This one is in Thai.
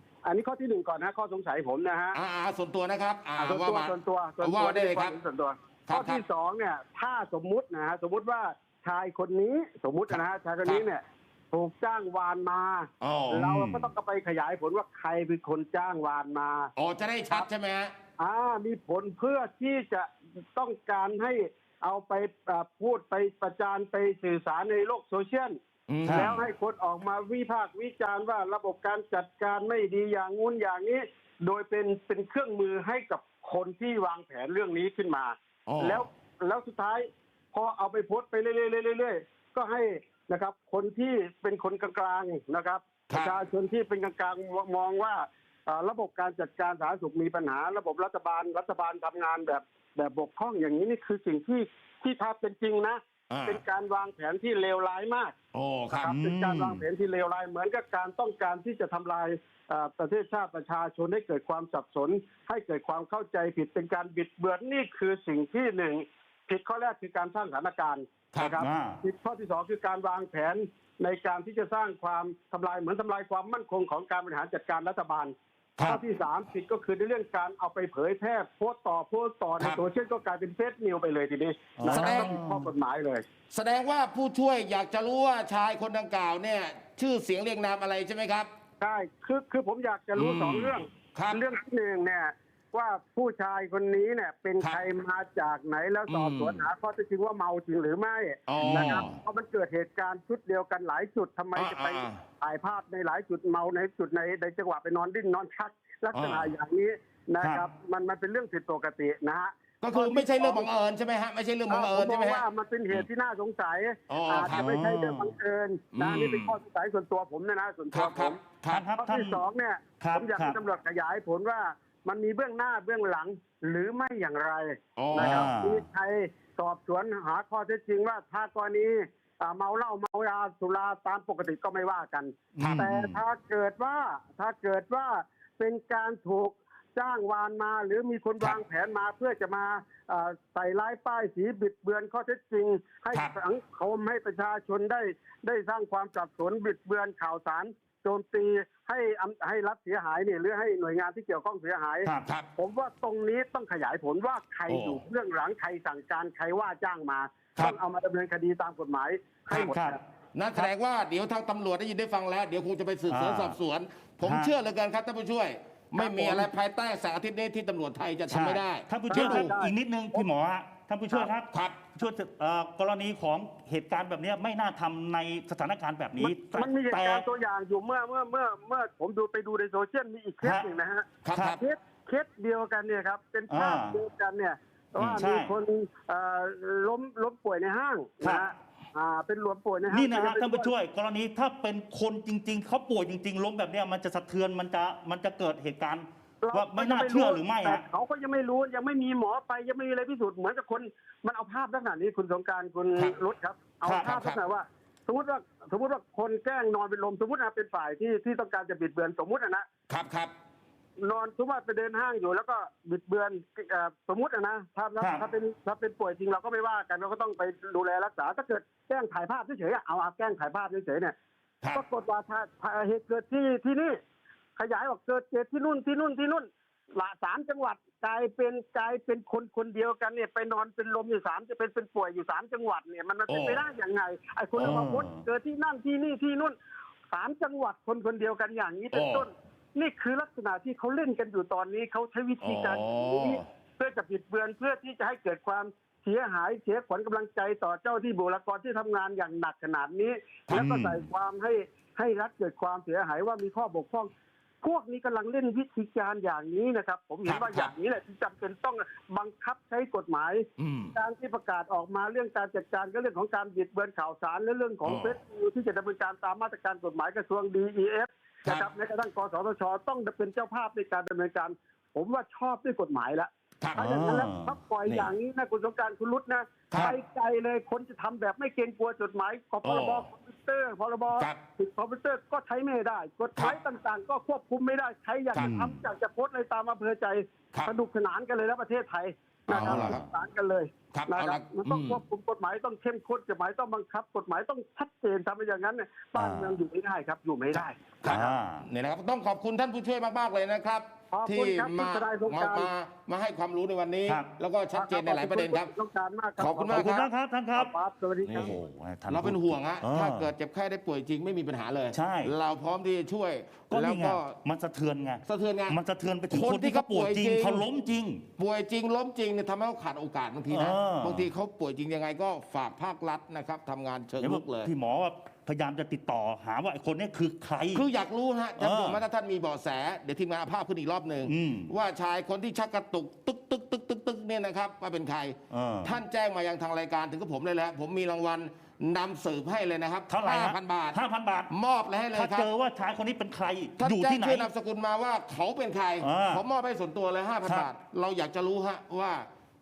อันนี้ข้อที่หนึ่งก่อนนะข้อสงสัยผมนะฮะ อ่าอ่าส่วนตัวนะครับอ่าอะส่วนว่าตัวมาส่วนตัวส่วนตัวว่าได้เลยครับ ส่วนตัวครัข้บอที่สองเนี่ย ถ้าสมมุตินะฮะสมมุติว่าชายคนนี้สมมุตินะฮะชายคนนี้เนี่ยถูกจ้างวานมา อ๋อ เราก็ต้องไปขยายผลว่าใครเป็นคนจ้างวานมา อ๋อจะได้ชัดใช่ไหมฮะ อ่ามีผลเพื่อที่จะต้องการให้เอาไปอ่าพูดไปประจานไปสื่อสารในโลกโซเชียลอืมครับ แล้วให้คนออกมาวิพากษ์วิจารณ์ว่าระบบการจัดการไม่ดีอย่างงู้นอย่างนี้ โดยเป็นเป็นเครื่องมือให้กับคนที่วางแผนเรื่องนี้ขึ้นมา อ๋อ แล้วแล้วสุดท้ายพอเอาไปโพสต์ไปเรื่อยๆเรื่อยๆก็ให้นะครับคนที่เป็นคนกลางๆนะครับ คปรับ ระชาชนที่เป็นกลางๆมองว่าอ่า ระบบการจัดการสาธารณสุขมีปัญหา ระบบรัฐบาลรัฐบาลทำงานแบบแบบบกพร่องอย่างนี้นี่คือสิ่งที่ที่ท้าเป็นจริงนะอ่าเป็นการวางแผนที่เลวร้ายมากโอ้ครับนะเป็นการวางแผนที่เลวร้ายเหมือนกับการต้องการที่จะทำลายเอ่อประเทศชาติประชาชนให้เกิดความสับสน ให้เกิดความเข้าใจผิดเป็นการบิดเบือนนี่คือสิ่งที่หนึ่งผิดข้อแรกคือการสร้างสถานการณ์ครับนะครับอ่าผิดข้อที่สองคือการวางแผนในการที่จะสร้างความทำลายเหมือนทำลายความมั่นคงของการบริหารจัดการรัฐบาลครับ ข้อที่สามผิดก็คือในเรื่องการเอาไปเผยแพร่โพสต์ต่อโพสต์ต่อในครับโซเชียลก็กลายเป็นเฟซนิวไปเลยทีนี้นะคแสรับดง ต้องผิดข้อกฎหมายเลย แสดงว่าผู้ช่วยอยากจะรู้ว่าชายคนดังกล่าวเนี่ย ชื่อเสียงเรียงนามอะไรใช่ไหมครับ ใช่ คือ คือผมอยากจะรู้อืมสองเรื่อง ครับ เรื่องที่หนึ่งเนี่ย ว่าผู้ชายคนนี้เนี่ยเป็นครับใครมาจากไหนแล้วสอบสวนอืมหาข้อเท็จจริงว่าเมาจริงหรือไม่อ๋อนะครับเพราะมันเกิดเหตุการณ์ชุดเดียวกันหลายจุดทำไมอ่าจะไปอ่าถ่ายภาพในหลายจุดเมาในจุดในในจังหวะไปนอนดิ้นนอนชักลักษณะอ่าอย่างนี้นะครับ มันมันเป็นเรื่องผิดปกตินะฮะก็คือไม่ใช่เรื่องบังเอิญใช่ไหมฮะไม่ใช่เรื่องบังเอิญผมใช่มไหอมงฮะว่ามันเป็นเหตุที่น่าสงสัยอ๋ออาจครัจะบไม่ใช่เรื่องบังเอิญนะอืมนี่เป็นข้อสงสัยส่วนตัวผมนะนะส่วนคตัรัวบผครับมครับครับข้อที่สองเนี่ยครับผมอยากครัให้บตำรวจขยายผลว่า มันมีเบื้องหน้าเบื้องหลังหรือไม่อย่างไรอ๋อ นะครับอ่ามีมีใครสอบสวนหาข้อเท็จจริงว่าถ้ากรณีอ่าเมาเหล้าเมายาสุราตามปกติก็ไม่ว่ากัน ครับ แต่ถ้าเกิดว่าถ้าเกิดว่าเป็นการถูกจ้างวานมา หรือมีคนครับวางแผนมาเพื่อจะมาเอ่อใส่ร้ายป้ายสีบิดเบือนข้อเท็จจริง ให้ครับ สังคมให้ประชาชนได้ได้สร้างความสับสนบิดเบือนข่าวสาร โจมตีให้อำให้รัฐเสียหายเนี่ยหรือให้หน่วยงานที่เกี่ยวข้องเสียหาย ครับครับ ผมว่าตรงนี้ต้องขยายผลว่าใครโอ้อยู่เบื้องหลังใครสั่งการใครว่าจ้างมาครับ ต้องเอามาดำเนินคดีตามกฎหมายให้หมดครับครับนั่นแสดงว่าเดี๋ยวทางตำรวจได้ยินได้ฟังแล้ว เดี๋ยวคงจะไปสืบสวนอ่าสอบสวน ผมฮะ เชื่อเหลือเกินครับท่านผู้ช่วย ไม่มีผมอะไรภายใต้แสงอาทิตย์นี้ที่ตำรวจไทยจะทำไม่ได้ ท่านผู้ช่วยครับได้อีกนิดนึงพี่หมอฮะท่านผู้ช่วยครับ ครับ ช่วยเอ่อกรณีของเหตุการณ์แบบเนี้ยไม่น่าทำในสถานการณ์แบบนี้มันมันมีเหตุแต่การณ์ตัวอย่างอยู่เมื่อเมื่อเมื่อเมื่อผมดูไปดูในโซเชียลมีอีกเคสฮะหนึ่งนะฮะ ครับครับ เคสเคสเดียวกันเนี่ยครับ เป็นภาพอ่าเดียวกันเนี่ยว่าใช่มีคนเอ่อล้มล้มป่วยในห้างครันะบ ฮะอ่าเป็นล้มป่วยในห้างนี่นะฮะเป็ท่านผู้ช่วย กรณีถ้าเป็นคนจริง ๆเขาป่วยจริง ๆ ล้มแบบเนี้ยมันจะสะเทือนมันจะมันจะเกิดเหตุการณ์เร ว่าไม่น่าเชื่อหรือไม่แต่ฮะ เขาก็ยังไม่รู้ยังไม่มีหมอไปยังไม่มีอะไรพิสูจน์เหมือนกับคน มันเอาภาพลักษณะนี้คุณสงกรารคุณครับรุตครับ เอาครับภาพลักษณะว่า สมมติว่าสมมติว่าคนแกล้งนอนเป็นลมสมมตินะเป็นฝ่ายที่ที่ต้องการจะบิดเบือนสมมตินะนะ ครับครับ นอนสมมติว่าไปเดินห้างอยู่แล้วก็บิดเบือนเอ่อสมมุติอะนะถ้าถ้าครับถ้าเป็นถ้าเป็นป่วยจริงเราก็ไม่ว่ากันเราก็ต้องไปดูแลรักษาถ้าเกิดแกล้งถ่ายภาพเฉยๆอะเอาเอาแกล้งถ่ายภาพเฉยๆเนี่ยครับ ปรากฏว่าถ้าถ้าเหตุเกิดที่ที่นี่ ขยายออกเกิดเหตุที่นู่นที่นู่นที่นู่นละสามจังหวัดกลายเป็นกลายเป็นคนคนเดียวกันเนี่ยไปนอนเป็นลมอยู่สามจะเป็นเป็นป่วยอยู่สามจังหวัดเนี่ยมันมันเป็นโอ้ไปได้ยังไงไอ้คนละมาพูดเกิดที่นั่นที่นี่ที่นู่นสามจังหวัดคนคนเดียวกันอย่างนี้เป็นต้น นี่คือลักษณะที่เขาเล่นกันอยู่ตอนนี้เขาใช้วิธีการอย่างนี้อ๋อเพื่อจะปิดเบือนเพื่อที่จะให้เกิดความเสียหายเสียขวัญกำลังใจต่อเจ้าที่บุคลากรที่ทำงานอย่างหนักขนาดนี้ครับแล้วก็ใส่ความให้ให้รัฐเกิดความเสียหายว่ามีข้อบกพร่อง พวกนี้กำลังเล่นวิธีการอย่างนี้นะครับ ผมเห็นว่าอย่างนี้แหละที่จำเป็นต้องบังคับใช้กฎหมายอืมการที่ประกาศออกมาเรื่องการจัดการก็เรื่องของการบิดเบือนข่าวสารและเรื่องของอ๋อเฟซบุ๊กที่จะดำเนินการตามมาตรการกฎหมายกระทรวง DEF ครับนะครับแม้กระทั่งกสทช ต้องเป็นเจ้าภาพในการดำเนินการ ผมว่าชอบด้วยกฎหมายแล้วครับถ้าอย่างนั้นแล้วอ่าถ้าปล่อยนี่อย่างนี้นะคุณสงกรารคุณรุตนะครับไปไกลเลยคนจะทำแบบไม่เกรงกลัวจดหมายกพรบอ๋อคอมพิว เตอร์พรบครับติดคอมพิวเตอร์ก็ใช้ไม่ได้ กฎหมายครับต่างๆ ก็ควบคุมไม่ได้ใครอยากครัจะบทำอยากจะโพสต์อะไรตามอำเภอใจครับสนุกสนานกันเลยนะประเทศไทยนะครับเอาสล่ะครับนุกสนานกันเลยครับนะเอาครัละบมันต้องอืมควบคุมกฎหมายต้องเข้มข้นกฎหมายต้องบังคับ กฎหมายต้องชัดเจนทำไปอย่างนั้นเนี่ยบ้านอ่าเมืองอยู่ไม่ได้ครับอยู่ไม่ได้ครับอ่าเนี่ยนะครับต้องขอบคุณท่านผู้ช่วยมากๆเลยนะครับ ขอบที่คุณครับมาที่ทนายสงมากรานต์มามาให้ความรู้ในวันนี้ ครับ แล้วก็ชัดเจนในหลายประเด็นครับ ต้องการมากครับขอบคุณขมาอก บคุณมากครับท่านครับครับสวัสดีคโอ้รับ โหท่เราเป็นห่วงฮะออ ถ้าเกิดเจ็บไข้ได้ป่วยจริงไม่มีปัญหาเลย ใช่ เราพร้อมที่จะช่วยก็แล้วนี่ไงก็มันสะเทือนไงสะเทือนไง มันสะเทือนไปถึงคนคนที่ที่เขาป่วยจริงเขาป่วยจริง เขาล้มจริง ป่วยจริงล้มจริงเนี่ยทำให้เขาขาดโอกาสบางทีนะเออ บางทีเขาป่วยจริงยังไงก็ฝากภาครัฐนะครับทำงานเชิงเห็นลุว่ากเลย พี่หมอว่า พยายามจะติดต่อหาว่าไอ้คนเนี้คือใคร คืออยากรู้ฮะท่านผู้ชมเออว่าถ้าท่านมีเบาะแส เดี๋ยวทีมงานเอาภาพขึ้นอีกรอบหนึ่งอืมว่าชายคนที่ชักกระตุกตึกตึกตึกตึกตึกเนี่ยนะครับว่าเป็นใคร เออท่านแจ้งมายังทางรายการถึงกับผมเลยแหละผมมีรางวัลนำสืบให้เลยนะครับเท่าไหร่ฮะพันบาท ห้าพันบาท มอบเลยให้เลยถ้าครับ เจอว่าชายคนนี้เป็นใคร ท่านอยู่แจ้ที่งไหน ชื่อนามสกุลมาว่าเขาเป็นใครอ่าผมมอบให้ส่วนตัวเลยครั5,000บบาท เราอยากจะรู้ฮะว่า